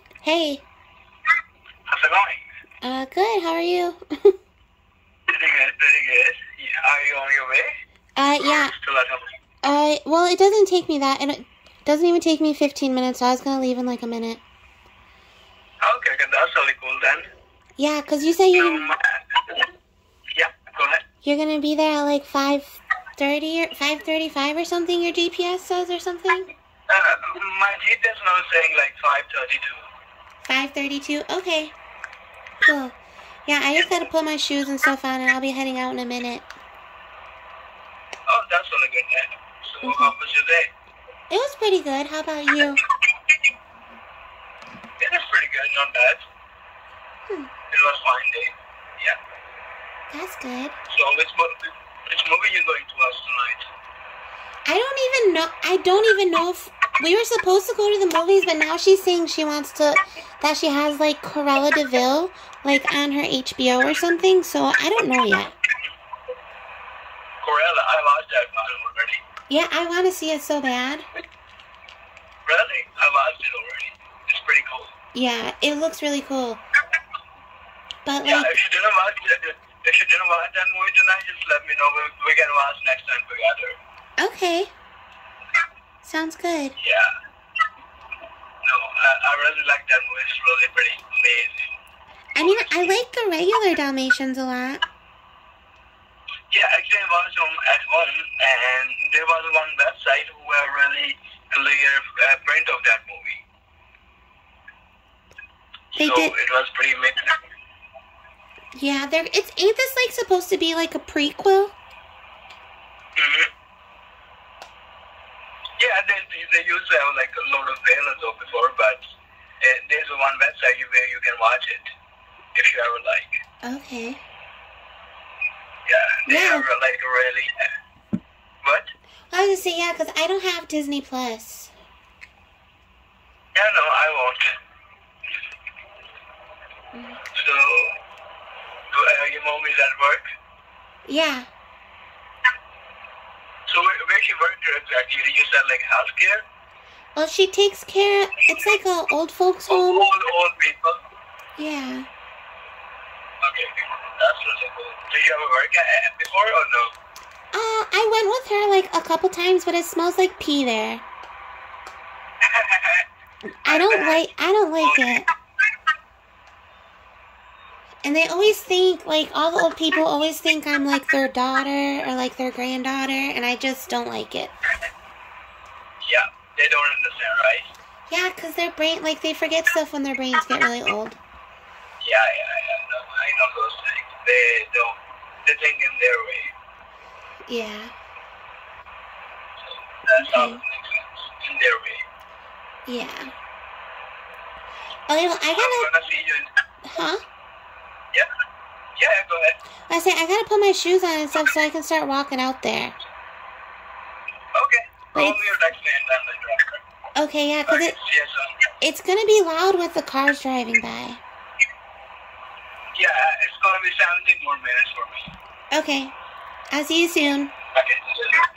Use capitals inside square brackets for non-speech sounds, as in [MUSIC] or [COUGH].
Hey. How's it going? Uh, good. How are you? [LAUGHS] Pretty good, pretty good. Are you on your way? uh, yeah. Still at home? Uh, well, it doesn't take me that, and it doesn't even take me 15 minutes, so I was gonna leave in like a minute. Okay, okay, that's really cool then. Yeah, 'cause you say you're Um, yeah, go ahead. you're gonna be there at like 5:30 or 5:35 or something. Your GPS says or something. Uh, my GPS now is saying like 532. 5:32. Okay. Cool. Yeah, I just gotta put my shoes and stuff on, and I'll be heading out in a minute. Oh, that's really good then. So Mhm. how was your day? It was pretty good. How about you? It was pretty good, not bad. Hmm. It was fine day. Yeah. That's good. So which, mo- which movie you going to watch tonight? I don't even know. I don't even know if we were supposed to go to the movies, but now she's saying she wants to. That she has like Cruella de Vil, like on her HBO or something. So I don't know yet. Corella, I watched that already. Yeah, I want to see it so bad. Really? I watched it already. It's pretty cool. Yeah, it looks really cool. But Yeah, like, if you didn't watch it, if you didn't watch that movie tonight, just let me know. We, we can watch next time together. okay, sounds good. Yeah. No, I, I really like that movie. It's really pretty amazing. I mean, I like the regular Dalmatians a lot. Yeah, actually, I was home at home, and there was one website who were really clear uh, print of that movie. They so did- it was pretty amazing. Yeah, there. It's ain't this like supposed to be like a prequel? hmm Yeah, they, used to have like a load of trailers though before, but uh, there's one website where you can watch it if you ever like. Okay. Yeah, they Yeah. are like really. What? I was gonna say yeah, 'cause I don't have Disney Plus. Yeah, no, I won't. So, uh, your mom is at work. Yeah. Where she work exactly? You said like healthcare. Well, she takes care. It's like a old folks Oh, home. old old people. Yeah. Okay, that's really cool. Did you ever work at, at before or no? Uh, I went with her like a couple times, but it smells like pee there. [LAUGHS] I don't like. I don't like it. And they always think like all the old people always think I'm like their daughter or like their granddaughter, and I just don't like it. Yeah, they don't understand, right? Yeah, 'cause their brain like they forget stuff when their brains get really old. Yeah, yeah, yeah. No, I know those things. They don't. They think in their way. Yeah. So that's how it makes sense. In their way. Yeah. Okay, well, I I'm gotta. gonna see you. In, Huh? Yeah. Yeah, go ahead. I say I gotta put my shoes on and stuff so I can start walking out there. Okay. Call me or text me and the driver. Okay, yeah, 'cause it See you soon. it's gonna be loud with the cars driving by. Yeah, uh, it's gonna be 17 more minutes for me. Okay. I'll see you soon. Okay.